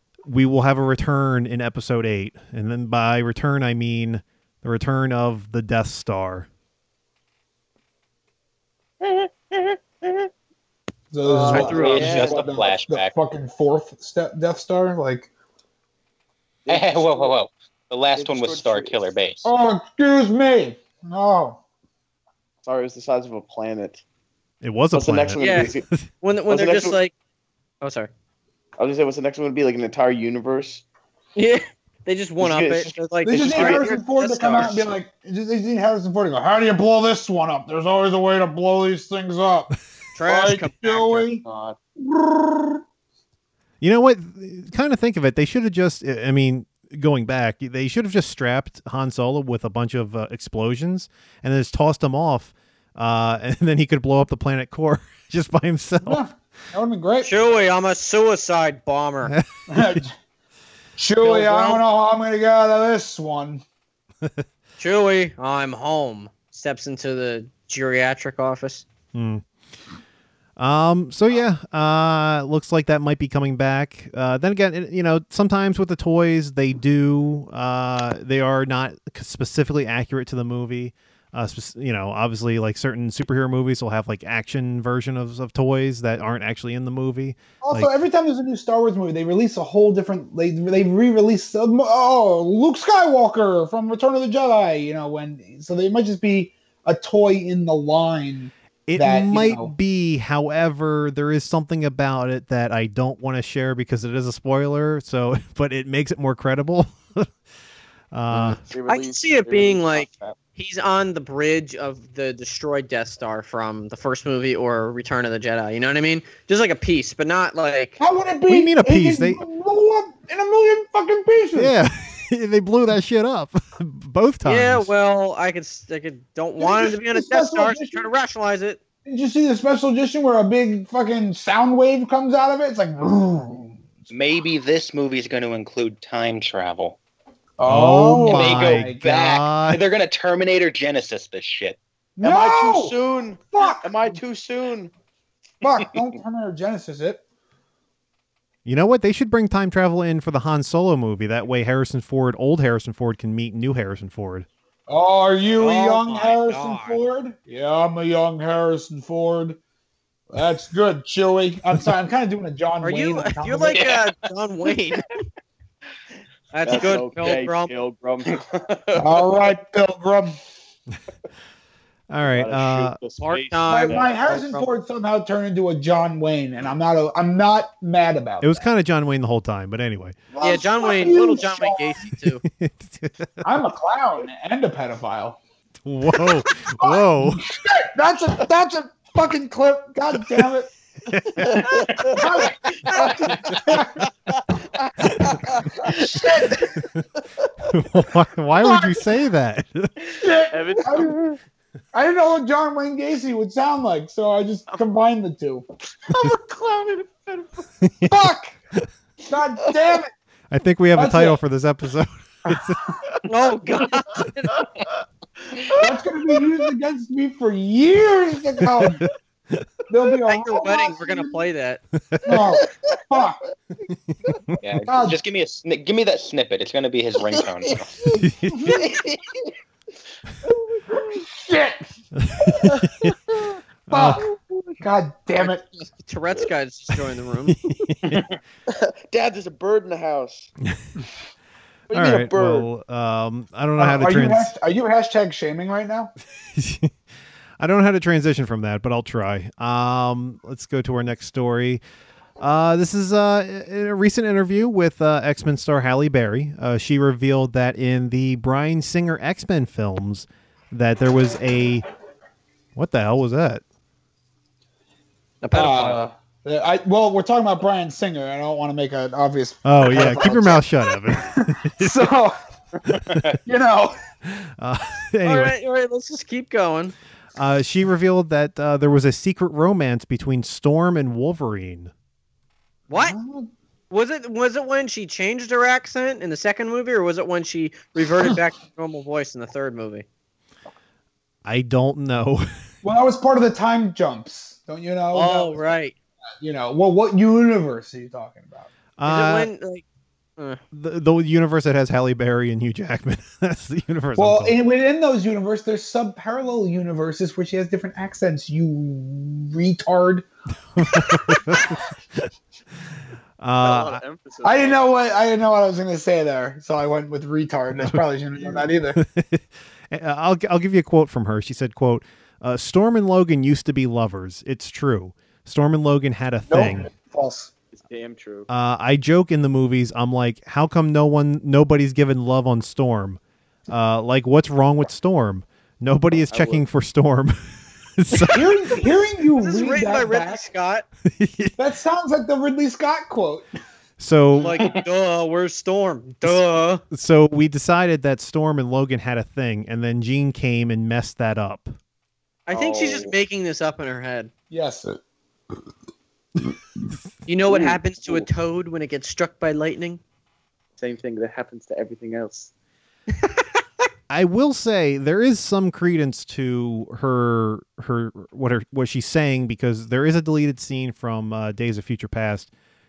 we will have a return in episode eight, and then by return I mean The Return of the Death Star. So this is I what- threw up. this is It's just what a the- flashback. The fucking fourth step Death Star, like Hey, whoa, whow, whoa. The last It one was destroyed Star trees. Killer Base. oh excuse me, no. Sorry, it was the size of a planet. It was a What's the planet. next one? Yeah. Gonna be? When when What's they're the just next one? like, oh sorry, I was gonna say, what's the next one? Would be like an entire universe. yeah, they just one up good. it. They're Like, They just need "All right, Harrison you're Ford Death to come Star." out and be like, just- they just need Harrison Ford to go. How do you blow this one up? There's always a way to blow these things up. trash. like compactor. Joey. Uh, You know what? Kind of think of it. They should have just, I mean, going back, they should have just strapped Han Solo with a bunch of uh, explosions and then just tossed him off. Uh, and then he could blow up the planet core just by Oh. himself. Yeah, that would be great. Chewie, I'm a suicide bomber. Chewie, I Brown. don't know how I'm gonna get out of this one. Chewie, I'm home. Steps into the geriatric office. Hmm. Um. So yeah. Uh. Looks like that might be coming back. Uh. Then again, it- you know, sometimes with the toys, they do. Uh. They are not c- specifically accurate to the movie. Uh. spec- you know, obviously, like certain superhero movies will have like action version of of toys that aren't actually in the movie. Also, Like- every time there's a new Star Wars movie, they release a whole different. They they re-release uh, oh Luke Skywalker from Return of the Jedi. You know when so they might just be a toy in the line. It That, you might know- be, however, there is something about it that I don't want to share because it is a spoiler. So, but it makes it more credible. uh. they I can released- see it they being like released- he's on the bridge of the destroyed Death Star from the first movie or Return of the Jedi. You know what I mean? Just like a piece, but not like How would it be? What do you mean a It piece? just They- blew up in a million fucking pieces. Yeah, they blew that shit up both times. yeah. Well, I could s- I could don't Did want you him to be on a just Death special Star. So I'm edition? trying to rationalize it. Did you see the special edition where a big fucking sound wave comes out of it? It's like. vroom. Maybe this movie's going to include time travel. oh, they my go back. god! They're going to Terminator Genesis this shit. No! Am I too soon? Fuck! Am I too soon? Fuck! Don't Terminator Genesis it. You know what? They should bring time travel in for the Han Solo movie. That way, Harrison Ford, old Harrison Ford, can meet new Harrison Ford. Oh, are you Oh a young my Harrison God. Ford? Yeah, I'm a young Harrison Ford. That's good, Chewie. I'm sorry, I'm kind of doing a John Are Wayne. you on top you're of it. like uh, John Wayne? That's, good, Pilgrim. Pilgrim. all right, Pilgrim. All right. Uh, Part My, time. my Harrison Pilgrim. Ford somehow turned into a John Wayne, and I'm not. A, I'm not mad about it was kind of John Wayne the whole time, but anyway. Yeah, John Fuck Wayne, you, little John Sean. Wayne Gacy too. that. I'm a clown and a pedophile. whoa, whoa! That's a that's a fucking clip. God damn it. why, why would you say that? Shit. Evan, I didn't, I didn't know what John Wayne Gacy would sound like, so I just combined the two. I'm a clown and a pedophile. Fuck! God damn it! I think we have a That's title it. for this episode. oh God. That's gonna be used against me for years to come. There'll be a At your whole wedding, lot we're gonna of- play that. No, fuck. Yeah, God. just give me a sni- give me that snippet. It's going to be his ringtone. Shit! fuck! God damn it! Tourette's guy's just joined the room. Dad, there's a bird in the house. What do you All mean a right. bird? Well, um, I don't know how to Uh, are, you trans. hash- are you hashtag shaming right now? I don't know how to transition from that, but I'll try. Um, let's go to our next story. Uh, this is uh, in a recent interview with uh, X Men star Halle Berry. Uh, she revealed that in the Brian Singer X Men films, that there was a what the hell was that? A pedophile. Uh, I, well, we're talking about Brian Singer. I don't want to make an obvious Oh yeah, keep your mouth shut, Evan. so you know Uh, anyway, All right, all right, let's just keep going. uh, she revealed that uh, there was a secret romance between Storm and Wolverine. What was it? Was it when she changed her accent in the second movie, or was it when she reverted back to her normal voice in the third movie? I don't know. well that was part of the time jumps don't you know Oh, That- right. you know well what universe are you talking about Is Uh, it when like Eh. the, the universe that has Halle Berry and Hugh Jackman. That's the universe. I'm Well, told. and within those universes, there's sub-parallel universes where she has different accents. You retard! uh, I didn't know what I didn't know what I was going to say there, so I went with retard. I probably shouldn't have done that either. Uh, I'll I'll give you a quote from her. She said, "quote uh, Storm and Logan used to be lovers. It's true. Storm and Logan had a thing. Nope. False. It's damn true. Uh, I joke in the movies. I'm like, how come no one, nobody's given love on Storm? Uh, like, what's wrong with Storm? Nobody is I checking for Storm. So- Hearing hearing you This is read written by that, Ridley back, Scott. that sounds like the Ridley Scott quote. so Like, duh, where's Storm? Duh. so we decided that Storm and Logan had a thing, and then Jean came and messed that up. I think she's just Oh. making this up in her head. Yes. You know what Ooh. happens to a toad when it gets struck by lightning? Same thing that happens to everything else. I will say there is some credence to her her what her what she's saying because there is a deleted scene from uh, Days of Future Past